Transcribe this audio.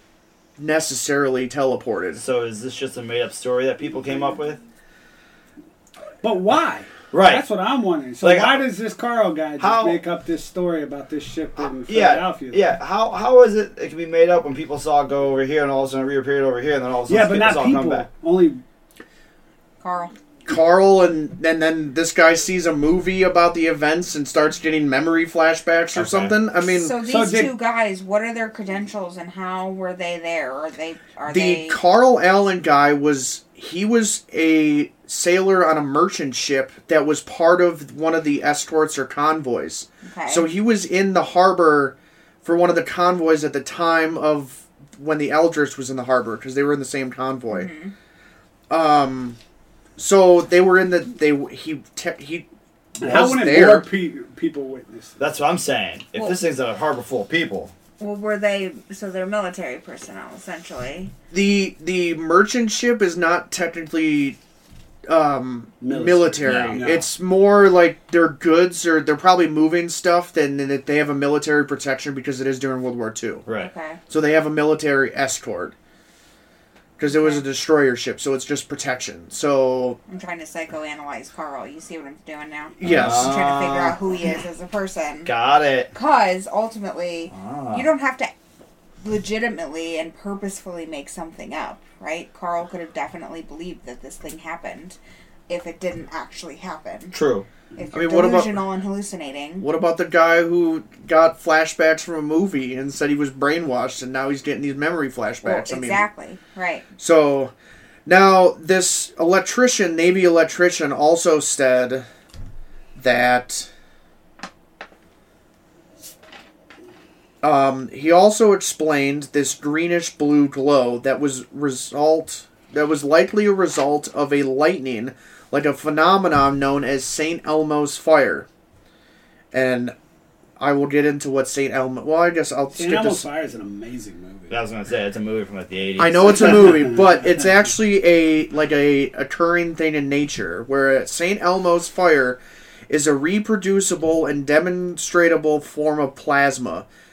necessarily teleported. So is this just a made up story that people came up with? But why? Right. That's what I'm wondering. So Like, why does this Carl guy just how- Uh, make up this story about this ship in yeah. Philadelphia? Yeah. How how is it it can be made up when people saw it go over here and all of a sudden it reappeared over here and then all of a sudden Yeah, but saw not it come people. back? Only Carl. Carl and and then this guy sees a movie about the events and starts getting memory flashbacks or Okay. something. I mean, so these so did- two guys, what are their credentials and how were they there? Are they are the they Carl Allen guy was he was a sailor on a merchant ship that was part of one of the escorts or convoys. okay. So he was in the harbor for one of the convoys at the time of when the Eldritch was in the harbor because they were in the same convoy. Mm-hmm. Um, so they were in the they he te- he how was wouldn't there. more pe- people witness? this? That's what I'm saying. If Well- this thing's a harbor full of people, well were they so they're military personnel essentially. the the merchant ship is not technically um military, No. it's more like their goods or they're probably moving stuff than than that they have a military protection because it is during world war ii right? Okay. so they have a military escort because it was a destroyer ship so it's just protection so I'm trying to psychoanalyze Carl. You see what I'm doing now? yes I'm trying to figure Ah. out who he is as a person. Got it. Because ultimately, Ah. you don't have to legitimately and purposefully make something up, right? Carl could have definitely believed that this thing happened if it didn't actually happen. True. If I you're mean, what about- delusional and hallucinating, what about the guy who got flashbacks from a movie and said he was brainwashed and now he's getting these memory flashbacks well, i mean exactly, right? So now this electrician, Navy electrician, also said that um, he also explained this greenish blue glow that was result that was likely a result of a lightning, like a phenomenon known as Saint Elmo's fire, and. I will get into what Saint Elmo. Well, I guess I'll St. skip Elmo's this. Fire is an amazing movie. I was gonna say it's a movie from like the eighties. I know it's a movie, but it's actually a like a occurring thing in nature where St. Elmo's fire is a reproducible and demonstratable form of plasma.